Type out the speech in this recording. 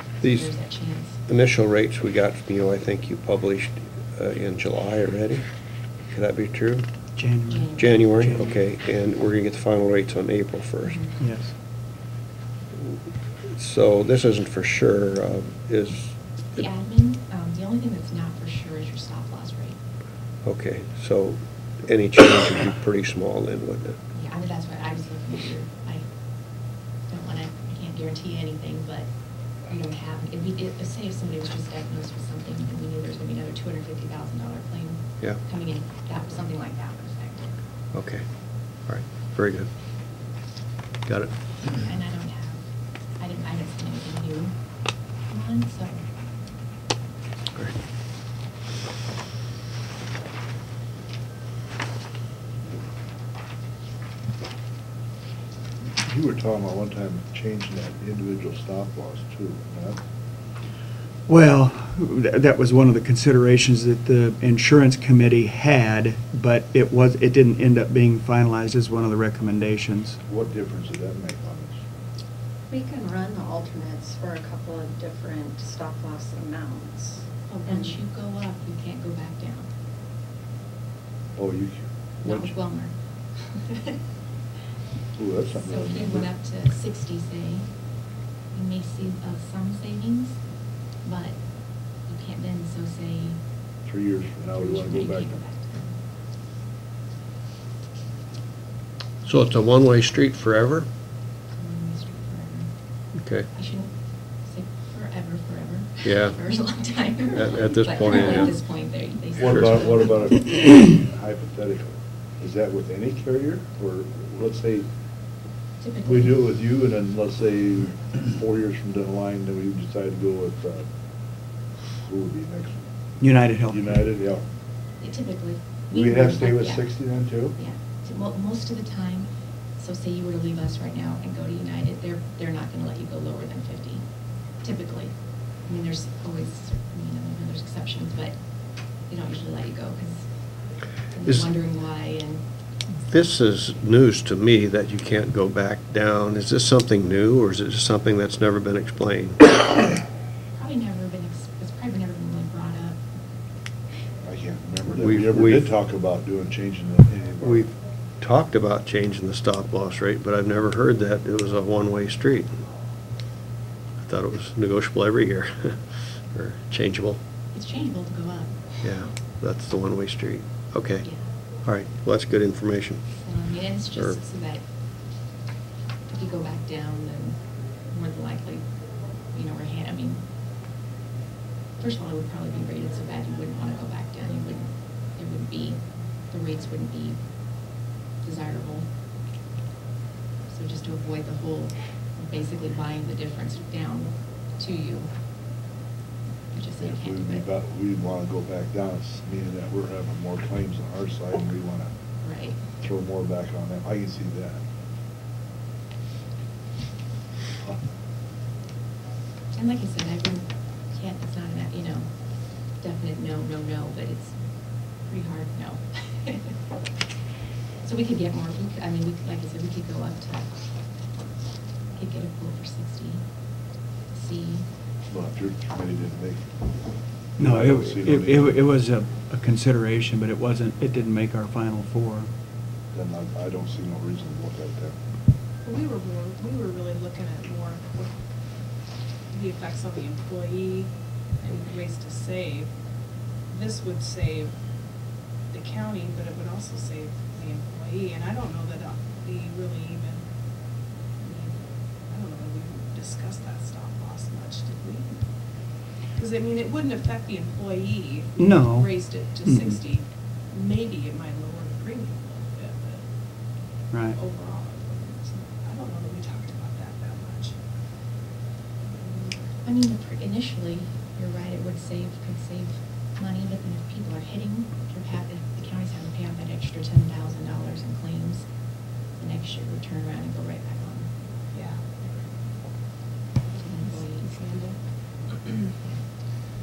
These- There's that chance. Initial rates we got from you, I think you published uh, in July already. Could that be true? January. January. January, okay, and we're gonna get the final rates on April first. Mhm. Yes. So this isn't for sure, uh, is, The admin, um, the only thing that's not for sure is your stop loss rate. okay, so any change would be pretty small then, wouldn't it? Yeah, I mean, that's what I was looking for. I don't want to, I can't guarantee anything, but we don't have, if we, if, say if somebody was just diagnosed with something and we knew there's going to be another two hundred fifty thousand dollar claim Yeah. coming in, that, something like that would affect it. Okay, all right, very good. Got it. And I don't have, I didn't, I haven't seen anything new on, so. Great. You were talking about one time changing that individual stop loss too, huh? Well, th- that was one of the considerations that the insurance committee had, but it was, it didn't end up being finalized as one of the recommendations. What difference did that make on us? We can run the alternates for a couple of different stop loss amounts. But And- once Oh, you go up, you can't go back down. Oh, you. Not what- with Wilmer. Ooh, that's something. So I he went remember. up to sixty, say, you may see uh, some savings, but you can't then, so say. Three years from now, we three want years to go from now, back. you can't So it's a one-way street forever? down. Mm, it's forever. Okay. I shouldn't say forever, forever. Yeah. For a long time. At- at this But point, yeah. At this point, they, they. What Sure. about, what about a- hypothetical? Is that with any carrier or let's say Typically. we do it with you and then let's say four years from down the line, then we decide to go with, uh, who would be next? United Health. United, yeah. Yeah, Typically. Do we have to would, stay with yeah. 60 then, too? Yeah, So, mo- most of the time, so say you were to leave us right now and go to United, they're, they're not gonna let you go lower than fifty, typically. I mean, there's always, you know, I know there's exceptions, but they don't usually let you go, because Is- you're wondering why, and This is news to me that you can't go back down. Is this something new, or is it just something that's never been explained? probably never been, ex- it's probably never been really brought up. I can't remember that We've- we ever we've- did talk about doing, changing the- any of our. We've talked about changing the stop loss rate, but I've never heard that it was a one-way street. I thought it was negotiable every year, or changeable. It's changeable to go up. Yeah, that's the one-way street. Okay. Yeah. All right, well, that's good information. Um, And it's Or- just so that if you go back down, then more than likely, you know, we're hand, I mean, first of all, it would probably be rated so bad you wouldn't want to go back down. You wouldn't, it would be, the rates wouldn't be desirable. So just to avoid the whole, basically buying the difference down to you. I just said If you we, can't do it. about- we want to go back down, it's meaning that we're having more claims on our side and we want to Right. throw more back on them. I can see that. And like I said, I've been, can't, it's not a, you know, definite no, no, no, but it's pretty hard no. So we could get more, we could- I mean, we could, like I said, we could go up to, could get a pool for sixty, see. Well, if your committee didn't make. No, I don't see it, it, need. it it was a a consideration, but it wasn't, it didn't make our final four. Then I, I don't see no reason to look at that. Well, We were, more we were really looking at more what the effects on the employee and ways to save. This would save the county, but it would also save the employee, and I don't know that uh, we really even, I mean, I don't know that we discussed that stop loss much, did we? Because, I mean, it wouldn't affect the employee if we No. raised it to Mm-mm. sixty. Maybe it might lower the premium a little bit, but Right. overall. I don't know that we talked about that that much. I mean, the pr- initially, you're right, it would save, could save money, but then if people are hitting, if ha- if the county's having to pay out that extra ten thousand dollars in claims, the next year we turn around and go right back on Mm, Yeah. to the employees.